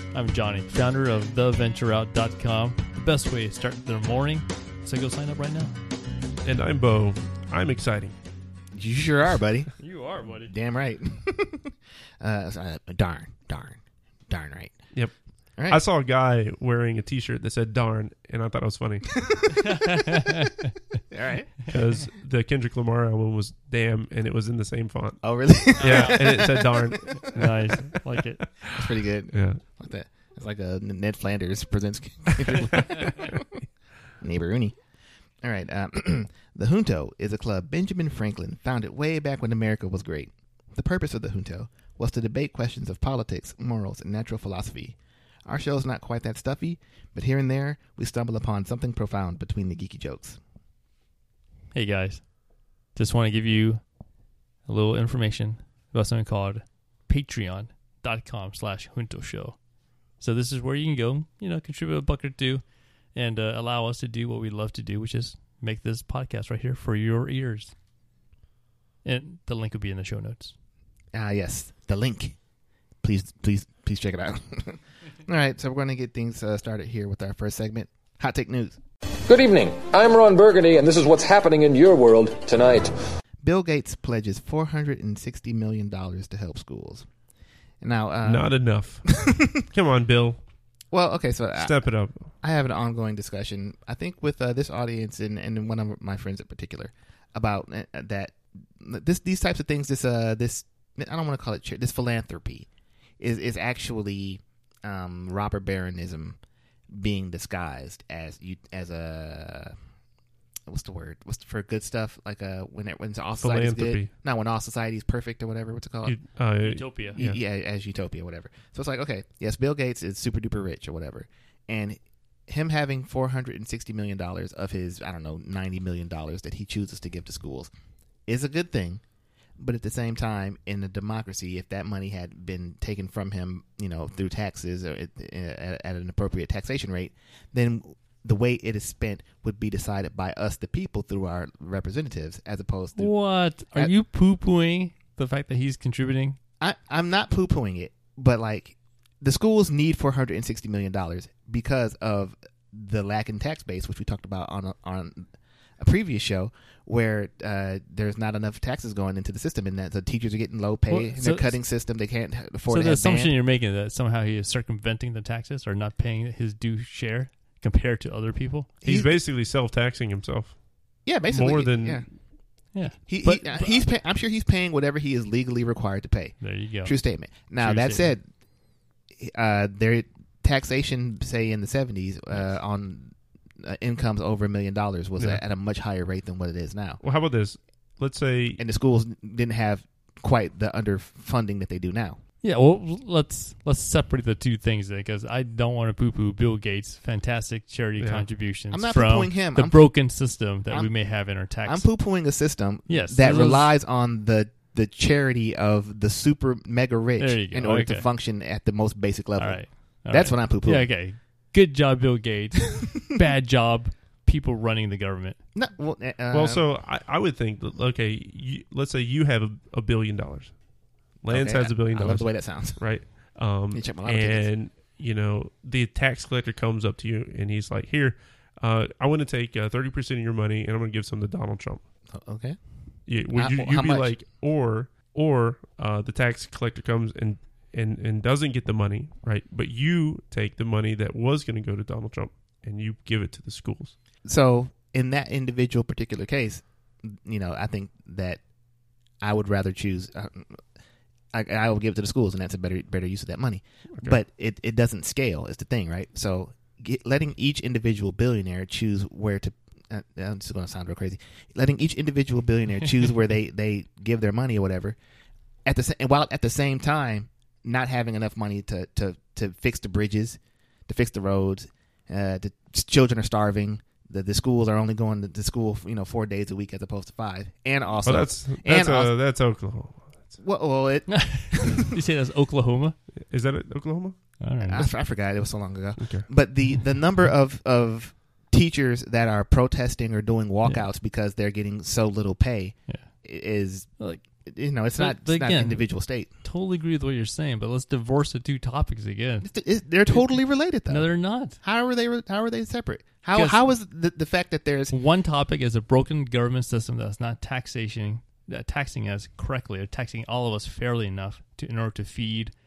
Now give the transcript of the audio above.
I'm Johnny, founder of theventureout.com. The best way to start their morning. So go sign up right now. And I'm Bo. I'm exciting. You sure are, buddy. You are, buddy. Damn right. uh, so, uh, darn, darn, darn right. Yep. All right. I saw a guy wearing a T-shirt that said "darn," and I thought it was funny All right. because the Kendrick Lamar album was "damn" and it was in the same font. Oh, really? Yeah, and it said "darn." Nice. Like it. That's pretty good. Yeah, Like that. It's like a N- Ned Flanders presents neighbor Rooney. All right. Um, the Junto is a club Benjamin Franklin founded way back when America was great. The purpose of the Junto was to debate questions of politics, morals, and natural philosophy. Our show is not quite that stuffy, but here and there we stumble upon something profound between the geeky jokes. Hey, guys. Just want to give you a little information about something called patreon.com slash junto show. So this is where you can go, you know, contribute a buck or two and uh, allow us to do what we love to do, which is make this podcast right here for your ears. And the link will be in the show notes. Ah, yes, the link. Please, please, please check it out. All right, so we're going to get things uh, started here with our first segment, hot take news. Good evening. I'm Ron Burgundy, and this is what's happening in your world tonight. Bill Gates pledges four hundred and sixty million dollars to help schools. Now, uh, not enough. Come on, Bill, well, okay, so I, step it up. I have an ongoing discussion. I think with uh, this audience and, and one of my friends in particular about uh, that this these types of things. This uh this I don't want to call it char- this philanthropy is is actually um, robber baronism being disguised as you as a what's the word what's for good stuff like uh when it, when all society's good Philanthropy. not when all society's perfect or whatever what's it called You- uh, Utopia. yeah. as utopia, whatever. So it's like, okay, yes, Bill Gates is super duper rich or whatever, and him having four hundred and sixty million dollars of his, I don't know, ninety million dollars that he chooses to give to schools is a good thing. But at the same time, in a democracy, if that money had been taken from him, you know, through taxes or at, at, at an appropriate taxation rate, then the way it is spent would be decided by us, the people, through our representatives, as opposed to What are At- you poo pooing the fact that he's contributing? I, I'm not poo pooing it, but like the schools need four hundred and sixty million dollars because of the lack in tax base, which we talked about on a, on a previous show, where uh, there's not enough taxes going into the system, and that the teachers are getting low pay, Well, and so- they're cutting system. They can't afford So to the have assumption band. you're making that somehow he is circumventing the taxes or not paying his due share compared to other people. he's He- basically self-taxing himself. yeah, basically more than- yeah. Yeah, He, But- he, uh, he's pay, I'm sure he's paying whatever he is legally required to pay. there you go. True statement. Now True that statement. said, uh, their taxation, say in the seventies, uh, on uh, incomes over a million dollars was Yeah. at a much higher rate than what it is now, Well, how about this? Let's say and the schools didn't have quite the underfunding that they do now. Yeah, well, let's let's separate the two things because I don't want to poo poo Bill Gates' fantastic charity Yeah. contributions I'm not from poo-pooing him. the I'm- broken system that I'm- we may have in our tax. I'm poo pooing a system Yes, that those- relies on the the charity of the super mega There you rich go. in order to Okay. function at the most basic All level. right, all That's right. what I'm poo pooing. Yeah, okay. Good job, Bill Gates. Bad job, people running the government. No, well, uh, Well, so I, I would think, that, okay, you, let's say you have a, a billion dollars. Lance okay, has a billion I love dollars, the way that sounds. right? Um, You check my lottery tickets. and you know the tax collector comes up to you and he's like, "Here, uh, I want to take thirty percent of your money and I'm going to give some to Donald Trump." Okay. Yeah, would How- you how you be much? like, or or uh, the tax collector comes and and and doesn't get the money, right? But you take the money that was going to go to Donald Trump and you give it to the schools. So in that individual particular case, you know, I think that I would rather choose. Uh, I, I will give it to the schools, and that's a better better use of that money. But it, it doesn't scale is the thing, right? So get, letting each individual billionaire choose where to. Uh, I'm just going to sound real crazy. Letting each individual billionaire choose where they they give their money or whatever. At the sa- and while at the same time not having enough money to to to fix the bridges, to fix the roads, uh, the children are starving. The, the schools are only going to, to school, you know, four days a week as opposed to five, and also Well, that's and that's uh, also- that's Oklahoma. well, well, it, you say that's Oklahoma? Is that it, Oklahoma? All right. I, f- I forgot it was so long ago. Okay. But the the number of of teachers that are protesting or doing walkouts because they're getting so little pay Yeah. is Like, you know, it's But not, it's not an again- individual state. Totally agree with what you're saying, but let's divorce the two topics again. It's, it's, they're totally related though. No, they're not. how are they? re- How are they separate? How Because- how is the, the fact that there's One topic is a broken government system that's not taxation, that taxing us correctly or taxing all of us fairly enough to in order to feed